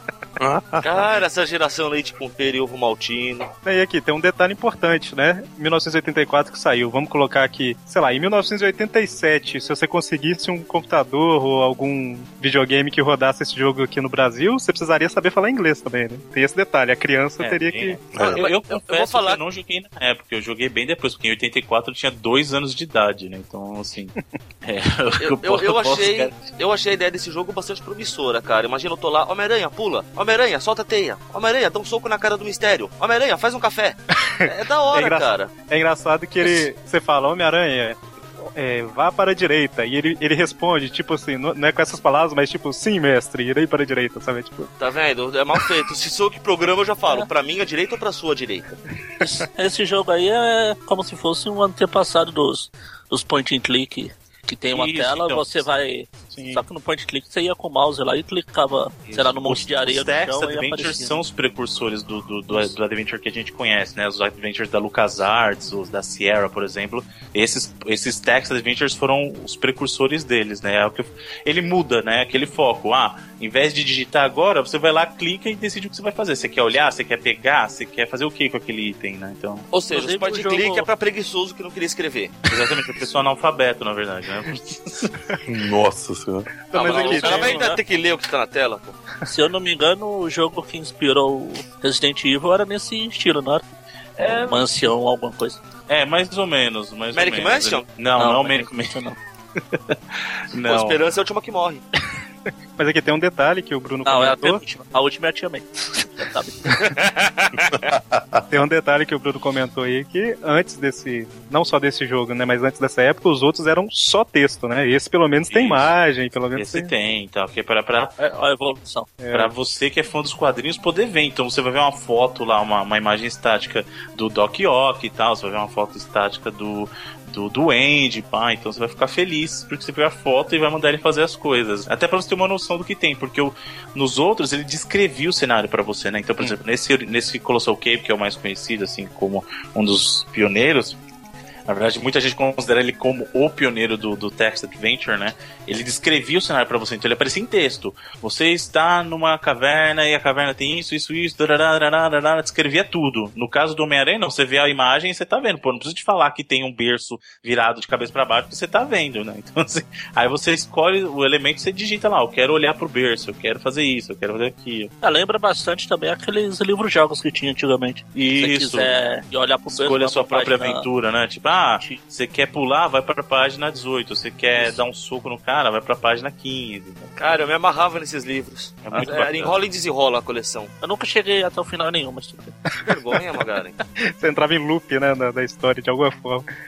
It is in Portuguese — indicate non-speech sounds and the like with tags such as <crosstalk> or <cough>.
Cara, essa geração leite com pera e ovo maltino. E aqui, tem um detalhe importante, né? 1984 que saiu. Vamos colocar aqui, sei lá, em 1987, se você conseguisse um computador ou algum videogame que rodasse esse jogo aqui no Brasil, você precisaria saber falar inglês também, né? Tem esse detalhe. A criança É, teria tem- que. Eu, eu, eu confesso vou falar- que eu não joguei na época, eu joguei bem depois, porque em 84 eu tinha dois anos de idade, né? Então, assim. <laughs> é, Eu, eu, eu achei, eu achei a ideia desse jogo bastante promissora, cara. Imagina eu tô lá, Homem-Aranha, pula. Homem-Aranha, solta a teia. Homem-Aranha, dá um soco na cara do mistério. Homem-Aranha, faz um café. <laughs> É, da hora, É cara. É engraçado que ele. Você fala, Homem-Aranha. É, vá para a direita. E ele, ele responde, tipo assim, não não é com essas palavras, mas tipo, sim, mestre, irei para a direita, sabe? Tipo, Tá vendo? É mal feito. Se sou que programa, eu já falo. Pra minha direita ou pra sua direita? <laughs> Esse jogo aí é como se fosse um antepassado dos, dos point and click. Que tem uma Isso, tela, então. você vai. Sim. Só que no point click você ia com o mouse lá e clicava, sei lá, no monte Os- de areia os do chão Adventures são os precursores do, do, do, do Adventure que a gente conhece, né? Os Adventures da LucasArts, os da Sierra, por exemplo. Esses, esses Text Adventures foram os precursores deles, né? É o que, ele muda, né? Aquele foco. Ah, em vez de digitar agora, você vai lá, clica e decide o que você vai fazer. Você quer olhar, você quer pegar, você quer fazer o que com aquele item, né? Então, Ou seja, point o jogo- click é pra preguiçoso que não queria escrever. exatamente, a pessoa analfabeto, na verdade, né? <laughs> Nossa senhora. Não, mas Ah, aqui, o cara vai tem- ainda ter que ler o que tá na tela, pô. Se eu não me engano, o jogo que inspirou o Resident Evil era nesse estilo, não era? É... Mansão, alguma coisa. É, mais ou menos. Mais Manic ou menos. Mansion? Não, não, não Manic Manic Mansion. não. Pô, <laughs> Não. esperança é a última que morre. <laughs> Mas aqui tem um detalhe que o Bruno Não, é a comentou. penúltima. A última é a Tia May. <laughs> Tem um detalhe que o Bruno comentou aí que antes desse, não só desse jogo, né, mas antes dessa época, os outros eram só texto, né? Esse pelo menos tem Isso. imagem, pelo menos Esse tem. tem, então, porque para pra, É a evolução. É. Pra você que é fã dos quadrinhos poder ver. Então você vai ver uma foto lá, uma, uma imagem estática do Doc Ock e tal, você vai ver uma foto estática do, do, Andy, pá. Então você vai ficar feliz porque você vê a foto e vai mandar ele fazer as coisas. Até pra você ter uma noção do que tem, porque o, nos outros ele descrevia o cenário pra você, né? Então, por exemplo, nesse, nesse Colossal Cave, que é o mais conhecido, assim, como um dos pioneiros. Na verdade, muita gente considera ele como o pioneiro do, do Text Adventure, né? Ele descrevia o cenário pra você, então ele aparecia em texto. Você está numa caverna e a caverna tem isso, isso, isso, descrevia tudo. No caso do Homem-Aranha, não, você vê a imagem e você tá vendo. Pô, não precisa te falar que tem um berço virado de cabeça pra baixo, porque você tá vendo, né? <laughs> Então, assim, aí você escolhe o elemento e você digita lá, eu quero olhar pro berço, eu quero fazer isso, eu quero fazer aquilo. Ah, lembra bastante também aqueles livros-jogos que tinha antigamente. Se você Isso. quiser ir olhar pro berço, Escolha a sua pra própria página- aventura, né? Tipo, ah, você quer pular, vai pra página 18. Você quer dar um soco no cara, vai pra página 15. Cara, eu me amarrava nesses livros. É muito É, bacana. enrola e desenrola a coleção. Eu nunca cheguei até o final nenhum, mas tudo bem. Que vergonha, Magaren. <laughs> Você entrava em loop, né, da, da história de alguma forma.